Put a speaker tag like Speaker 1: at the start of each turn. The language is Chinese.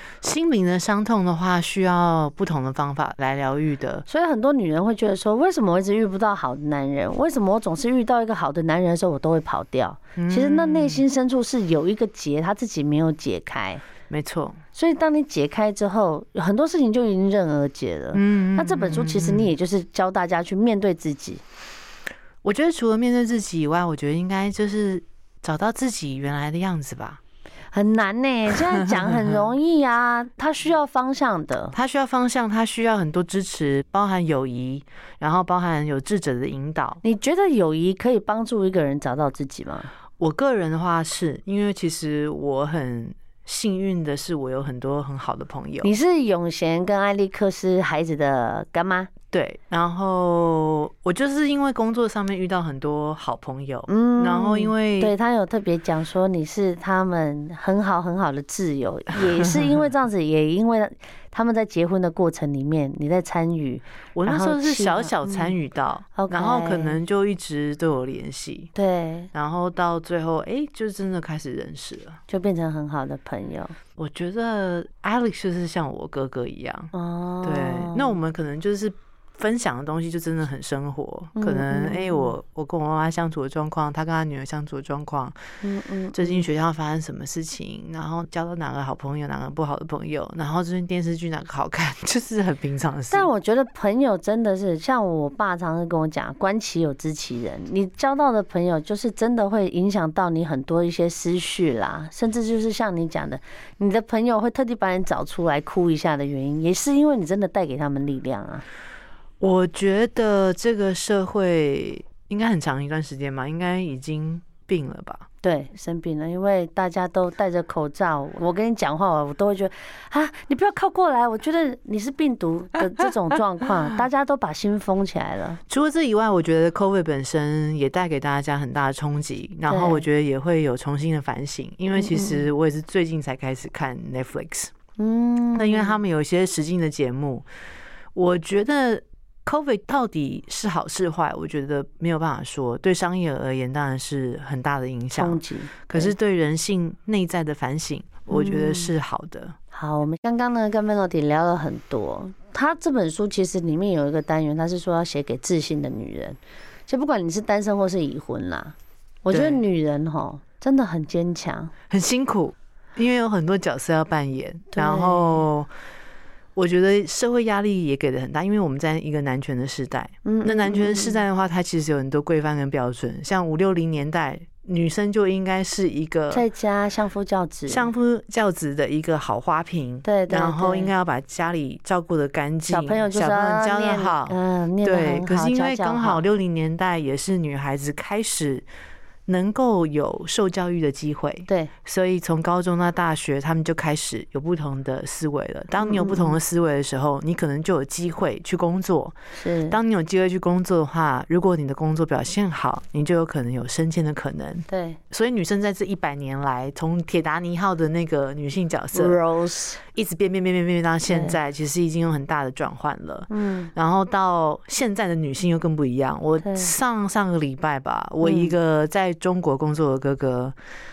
Speaker 1: 心灵的伤痛的话，需要不同的方法来疗愈的。
Speaker 2: 所以很多女人会觉得说，为什么我一直遇不到好的男人？为什么我总是遇到一个好的男人的时候，我都会跑掉？
Speaker 1: 嗯
Speaker 2: 其实那内心深处是有一个结，他自己没有解开。
Speaker 1: 没错，
Speaker 2: 所以当你解开之后，有很多事情就迎刃而解了。
Speaker 1: 嗯
Speaker 2: 呃那这本书其实你也就是教大家去面对自己，
Speaker 1: 我觉得除了面对自己以外，我觉得应该就是找到自己原来的样子吧。
Speaker 2: 很难 呢、现在讲很容易啊，它需要方向的。
Speaker 1: 他需要方向，他需要很多支持，包含友谊，然后包含有智者的引导。
Speaker 2: 你觉得友谊可以帮助一个人找到自己吗？
Speaker 1: 我个人的话是，因为其实我很幸运的是，我有很多很好的朋友，
Speaker 2: 你是永贤跟艾利克斯孩子的干妈，
Speaker 1: 对，然后我就是因为工作上面遇到很多好朋友，
Speaker 2: 嗯
Speaker 1: 然后因为
Speaker 2: 对他有特别讲说你是他们很好很好的挚 友，也是因为这样子，也因为他们在结婚的过程里面你在参 与，
Speaker 1: 我那时
Speaker 2: 然
Speaker 1: 候
Speaker 2: 后
Speaker 1: 是
Speaker 2: 去
Speaker 1: 小
Speaker 2: 了
Speaker 1: 小参与到，
Speaker 2: OK
Speaker 1: 然后可能就一直都有联系，
Speaker 2: 对，
Speaker 1: 然后到最后，哎、就真的开始认识了。
Speaker 2: 就变成很好的朋友。
Speaker 1: 我觉得 Alex 就是像我哥哥一样，
Speaker 2: 哦，
Speaker 1: 对，那我们可能就是分享的东西就真的很生活，
Speaker 2: 嗯
Speaker 1: 可能
Speaker 2: 嗯
Speaker 1: 哎、诶
Speaker 2: 嗯
Speaker 1: 我我跟我妈妈相处的状况，她跟她女儿相处的状况，
Speaker 2: 嗯嗯，
Speaker 1: 最近学校发生什么事情，然后交到哪个好朋友，哪个不好的朋友，然后最近电视剧哪个好看， 就是很平常的事。
Speaker 2: 但我觉得朋友真的是像我爸常常跟我讲，观其有知其人。你交到的朋友，就是真的会影响到你很多一些思绪啦，甚至就是像你讲的，你的朋友会特地把你找出来哭一下的原因，也是因为你真的带给他们力量啊。
Speaker 1: 我觉得这个社会应该很长一段时间吧，应该已经病了吧？
Speaker 2: 对，生病了，因为大家都戴着口罩，我跟你讲话，我都会觉得啊，你不要靠过来，我觉得你是病毒的这种状况，大家都把心封起来了。
Speaker 1: 除了这以外，我觉得 COVID 本身也带给大家很大的冲击，然后
Speaker 2: 对
Speaker 1: 我觉得也会有重新的反省，因为其实我也是最近才开始看 Netflix，
Speaker 2: 嗯，
Speaker 1: 那因为他们有一些实境的节目，我觉得 COVID 到底是好是坏，我觉得没有办法说。对商业而言，当然是很大的影
Speaker 2: 冲
Speaker 1: 响，
Speaker 2: 击嗯
Speaker 1: 可是对人性内在的反省，我觉得是好的。
Speaker 2: 好，我们刚刚呢跟 Melody 聊了很多。他这本书其实里面有一个单元，他是说要写给自信的女人。其实不管你是单身或是已婚啦，我觉得
Speaker 1: 对
Speaker 2: 女人吼真的很坚强。
Speaker 1: 很辛苦，因为有很多角色要扮演，
Speaker 2: 对
Speaker 1: 然后我觉得社会压力也给的很大，因为我们在一个男权的时代。
Speaker 2: 嗯
Speaker 1: 那男权时
Speaker 2: 嗯
Speaker 1: 代的话，它其实有很多规范跟标准，像五六零年代，女生就应该是一
Speaker 2: 嗯
Speaker 1: 个
Speaker 2: 在家相夫教子，
Speaker 1: 相夫教子的一个好花瓶，
Speaker 2: 对对
Speaker 1: 然后
Speaker 2: 对
Speaker 1: 应该要把家里照顾的干净，
Speaker 2: 小朋友就是
Speaker 1: 小朋友
Speaker 2: 要
Speaker 1: 教的
Speaker 2: 念
Speaker 1: 好，
Speaker 2: 嗯，念得
Speaker 1: 对，
Speaker 2: 很
Speaker 1: 可
Speaker 2: 好
Speaker 1: 是因
Speaker 2: 家
Speaker 1: 为
Speaker 2: 教
Speaker 1: 刚好六零年代也是女孩子开始能够有受教育的机会，
Speaker 2: 对
Speaker 1: 所以从高中到大学，他们就开始有不同的思维了。当你有不同的思维的时候，你可能就有机会去工作。
Speaker 2: 是
Speaker 1: 当你有机会去工作的话，如果你的工作表现好，你就有可能有升迁的可能。
Speaker 2: 对
Speaker 1: 所以女生在这一百年来，从铁达尼号的那个女性角色，
Speaker 2: Rose，
Speaker 1: 一直变变变变变到现在，其实已经有很大的转换了。
Speaker 2: 嗯
Speaker 1: 然后到现在的女性又更不一样。我
Speaker 2: 对
Speaker 1: 上上个礼拜吧，我
Speaker 2: 嗯
Speaker 1: 一个在中国工作的哥哥，